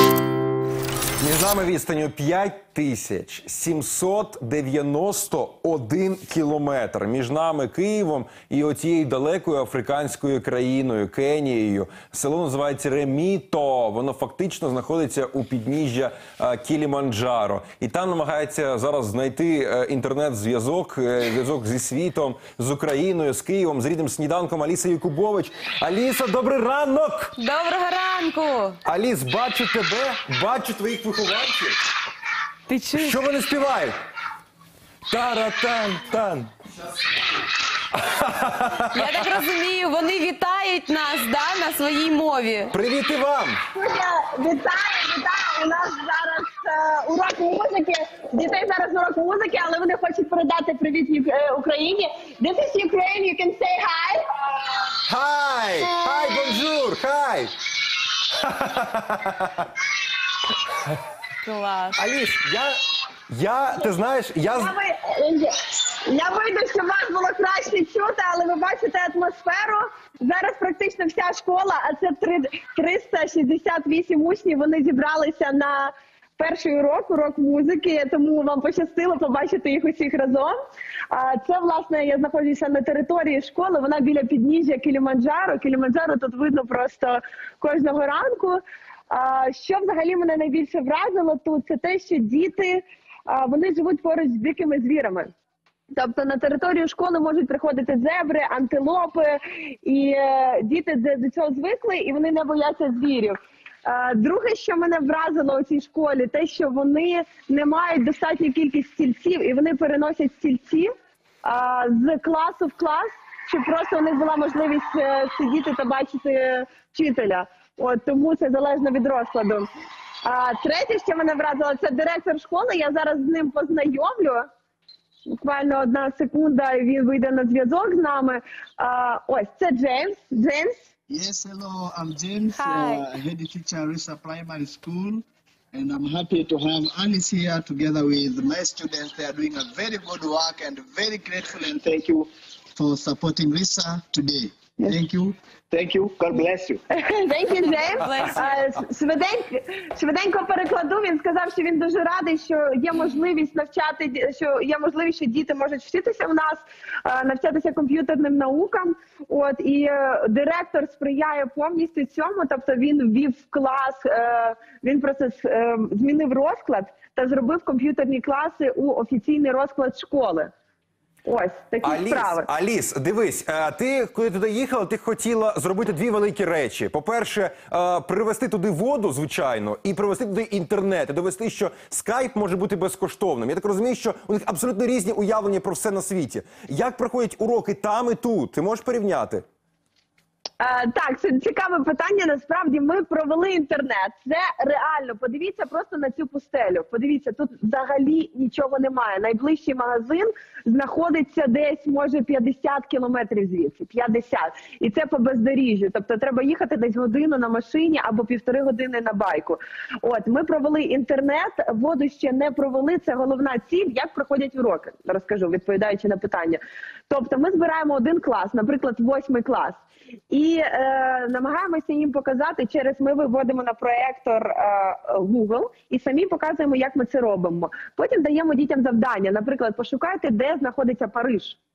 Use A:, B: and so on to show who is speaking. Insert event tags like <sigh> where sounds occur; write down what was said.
A: Між нами відстаню 5791 кілометр. Між нами Києвом і отією далекою африканською країною Кенією. Село називається Реміто. Воно фактично знаходиться у підніжжя е, Кіліманджаро. І там намагається зараз знайти е, інтернет-зв'язок, е, зв'язок зі світом, з Україною, з Києвом, з рідним сніданком Аліса Якубович. Аліса, добрий ранок!
B: Доброго ранку!
A: Аліс, бачу тебе, бачу твоїх вихованців.
B: Ти чуєш?
A: Що вони співають? Таратан-тан.
B: Я так розумію, вони вітають нас да, на своїй мові.
A: Привіт і вам!
C: Студія, вітаю, вітаю. У нас зараз е, урок музики. Дітей зараз урок музики, але вони хочуть передати привіт е, Україні. This is Ukraine, you can say hi.
A: Хай! Хай, бонжур! Хай! <laughs>
B: Клас.
A: Аліс, я. Я, ти знаєш, я.
C: Я,
A: з-
C: ви, я вийду, щоб вас було краще чути, але ви бачите атмосферу. Зараз практично вся школа, а це три- 368 учнів. Вони зібралися на перший урок, урок музики, тому вам пощастило побачити їх усіх разом. А це власне я знаходжуся на території школи. Вона біля підніжжя Кіліманджаро. Кіліманджаро тут видно просто кожного ранку. Що взагалі мене найбільше вразило тут, це те, що діти вони живуть поруч з дикими звірами. Тобто на територію школи можуть приходити зебри, антилопи, і е, діти до, цього звикли, і вони не бояться звірів. Друге, що мене вразило у цій школі, те, що вони не мають достатню кількість стільців, і вони переносять стільці з класу в клас, щоб просто у них була можливість е, сидіти та бачити вчителя. От тому це залежно від розкладу. А третє, що мене вразило, це директор школи. Я зараз з ним познайомлю. Буквально одна секунда, і він вийде на зв'язок з нами. А, ось це Джеймс. Джеймс.
D: Yes, hello, I'm James,
B: Hi.
D: uh, head teacher at Risa Primary School, and I'm happy to have Alice here together with my students. They are doing a very good work and very grateful, and thank you for supporting Risa today. Thank you. Thank you. God bless you. <laughs>
C: Thank you, Джеймс.
B: Bless you.
C: А, Швиденько, швиденько перекладу. Він сказав, що він дуже радий, що є можливість навчати що є можливість, що діти можуть вчитися в нас, навчатися комп'ютерним наукам. От і е, директор сприяє повністю цьому. Тобто він ввів в клас, е, він просто е, змінив розклад та зробив комп'ютерні класи у офіційний розклад школи. Ось такі
A: Аліс,
C: справи.
A: Аліс, дивись, е, ти коли туди їхала, ти хотіла зробити дві великі речі. По-перше, е, привезти туди воду, звичайно, і привезти туди інтернет, і довести, що скайп може бути безкоштовним. Я так розумію, що у них абсолютно різні уявлення про все на світі. Як проходять уроки там і тут? Ти можеш порівняти?
C: Е, так, це цікаве питання. Насправді ми провели інтернет. Це реально. Подивіться просто на цю пустелю. Подивіться, тут взагалі нічого немає. Найближчий магазин знаходиться десь може 50 кілометрів звідси. 50. І це по бездоріжжю. Тобто треба їхати десь годину на машині або півтори години на байку. От ми провели інтернет, воду ще не провели. Це головна ціль. Як проходять уроки? Розкажу, відповідаючи на питання. Тобто, ми збираємо один клас, наприклад, восьмий клас. І е, намагаємося їм показати через ми виводимо на проектор е, Google і самі показуємо, як ми це робимо. Потім даємо дітям завдання. Наприклад, пошукайте, де знаходиться Париж.